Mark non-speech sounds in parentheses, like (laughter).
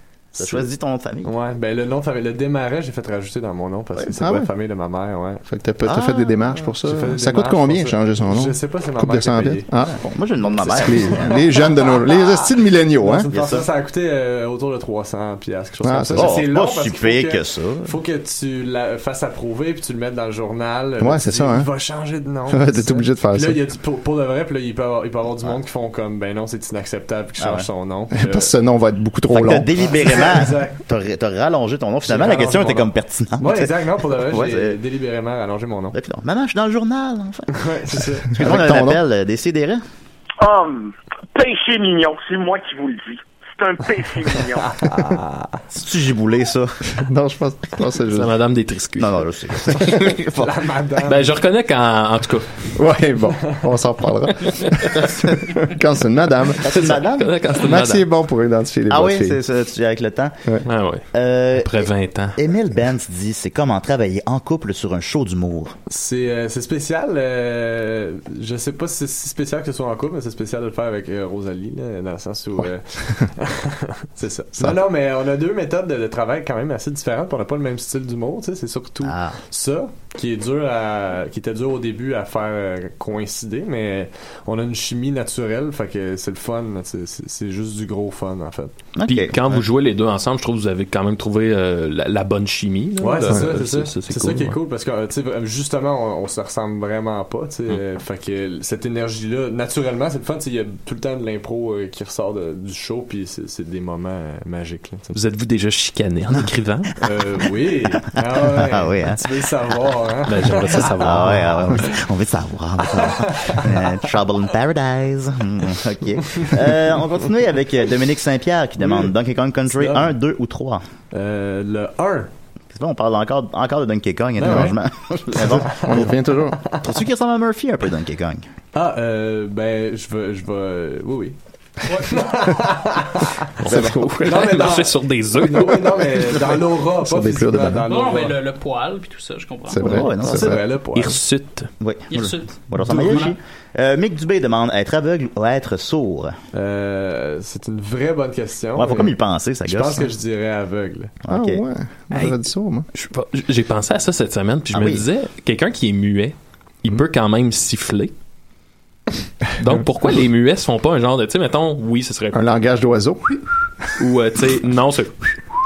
T'as C'est- choisi ton nom de famille? Ouais, ben le nom de famille, le démarrage, j'ai fait rajouter dans mon nom parce que c'est Ah pas ouais? la famille de ma mère, ouais. Fait que t'as, pas- t'as Ah, fait des démarches pour ça. J'ai fait des Ça coûte démarches combien pour ça. changer son nom? Je sais pas, c'est ma Coupe mère de qui a 100 payé. pièces. Ah, Bon, moi, j'ai le nom de ma mère. les, les jeunes de nos... Les styles milléniaux, hein? Donc, Yes, ça, sir. ça a coûté euh, autour de 300 piastres, quelque chose Ah, comme c'est ça. Bon, Oh, C'est Oh, c'est long pas parce si qu'il faut pire que- que ça. faut que tu la fasses approuver puis tu le mettes dans le journal. Ouais, Là, c'est tu ça, dis, hein. Il va changer de nom. Ouais, tout (laughs) t'es obligé de faire Puis ça. là, il y a du, pour, pour de vrai, puis là, il peut y avoir, il peut y avoir du monde qui font comme, ben non, c'est inacceptable, qui Ah change ouais. (laughs) son nom. euh, Parce que ce nom va être beaucoup trop Fait que t'as long. délibérément, (laughs) Exact. t'as t'as rallongé ton nom. Finalement, J'ai la question rallongé était mon comme pertinente. Moi, exact, non, pour de vrai, Ouais, c'est- j'ai délibérément rallongé mon nom. Et puis non, Maman, je suis dans le journal, enfin. (laughs) Ouais, (laughs) c'est ça. Excuse-moi, on a ton un nom. appel euh, des sidérés. Homme, péché Um, mignon, c'est moi qui vous le dis. C'est un péché (laughs) mignon. C'est-tu giboulé, ça? Non, je pense je pense que c'est C'est juste... la Madame des Triscuits. Non, non, je sais. La madame. Ben, je reconnais qu'en en tout cas, Ouais, bon, on s'en reparlera. Quand c'est une madame. (laughs) C'est une madame? je reconnais quand c'est une Max madame. est bon pour identifier les Ah bonnes oui, filles. c'est ça, tu avec le temps. Ah ouais. Euh, Après 20 ans. Emile Benz dit, c'est comme en travailler en couple sur un show d'humour. C'est euh, c'est spécial. euh, je sais pas si c'est si spécial que ce soit en couple, mais c'est spécial de le faire avec euh, Rosalie, là, dans le sens où. euh, (laughs) (laughs) c'est ça. Non, non, mais on a deux méthodes de, de travail quand même assez différentes. puis On n'a pas le même style d'humour. tu sais, C'est surtout Ah. ça. qui est dur à, qui était dur au début à faire euh, coïncider, mais on a une chimie naturelle, fait que c'est le fun, c'est- c'est c'est juste du gros fun en fait. Ok. Puis quand vous jouez les deux ensemble, je trouve que vous avez quand même trouvé euh, la, la bonne chimie. là. Ouais, c'est Euh, ça, c'est ça. C'est ça qui est ouais. cool parce que euh, tu sais, justement, on, on se ressemble vraiment pas. tu sais, euh, Fait que cette énergie-là, naturellement, c'est le fun. tu sais, Il y a tout le temps de l'impro euh, qui ressort de- du show, puis c'est c'est des moments euh, magiques. là, tu (laughs) sais. Vous êtes-vous déjà chicané en écrivant? Euh, oui. (laughs) Ah, ouais. Ah oui, hein. Tu veux le savoir, hein? Ben, j'aimerais ça Ah savoir. ouais, ah ouais, on veut- on veut savoir. on veut (laughs) savoir. Euh, Trouble in Paradise. Mm, ok. (laughs) Euh, on continue avec euh, Dominique Saint-Pierre qui demande Donkey Kong Country Stop. 1, 2 ou 3. Euh, le 1. C'est vrai, on parle encore, encore de Donkey Kong, Ah ouais. (laughs) étrangement. Mais bon, On y revient toujours. trouves-tu qu'il ressemble à Murphy un peu, Donkey Kong? Ah, euh, ben, je vais. Je vais... Oui, oui. (laughs) Non, (laughs) mais Il dans- marchait sur des œufs. Non, mais, non, (laughs) mais dans l'aura, pas Sur des physiquement, pleurs de dans Non, non, mais l'aura. ben, le, le poil, puis tout ça, je comprends. Ah, C'est vrai. Ouais, non, Ah, c'est C'est vrai. vrai, le poil. Hirsute. Oui. Hirsute. Voilà, ça m'a Voilà. réussi. Euh, Mick Dubé demande être aveugle ou être sourd. Euh, c'est une vraie bonne question. Ouais, faut comme y penser, ça Je gosse. pense que je dirais aveugle. Ah Ok. ouais. J'aurais dit ça, moi. Je sais pas, j- J'ai pensé à ça cette semaine, puis je Ah me oui. disais, quelqu'un qui est muet, Hmm. il peut quand même siffler. Donc (laughs) pourquoi les muets se font pas un genre de, tu sais, mettons, oui, ce serait Un langage d'oiseau. ou euh, tu sais, non, c'est, tu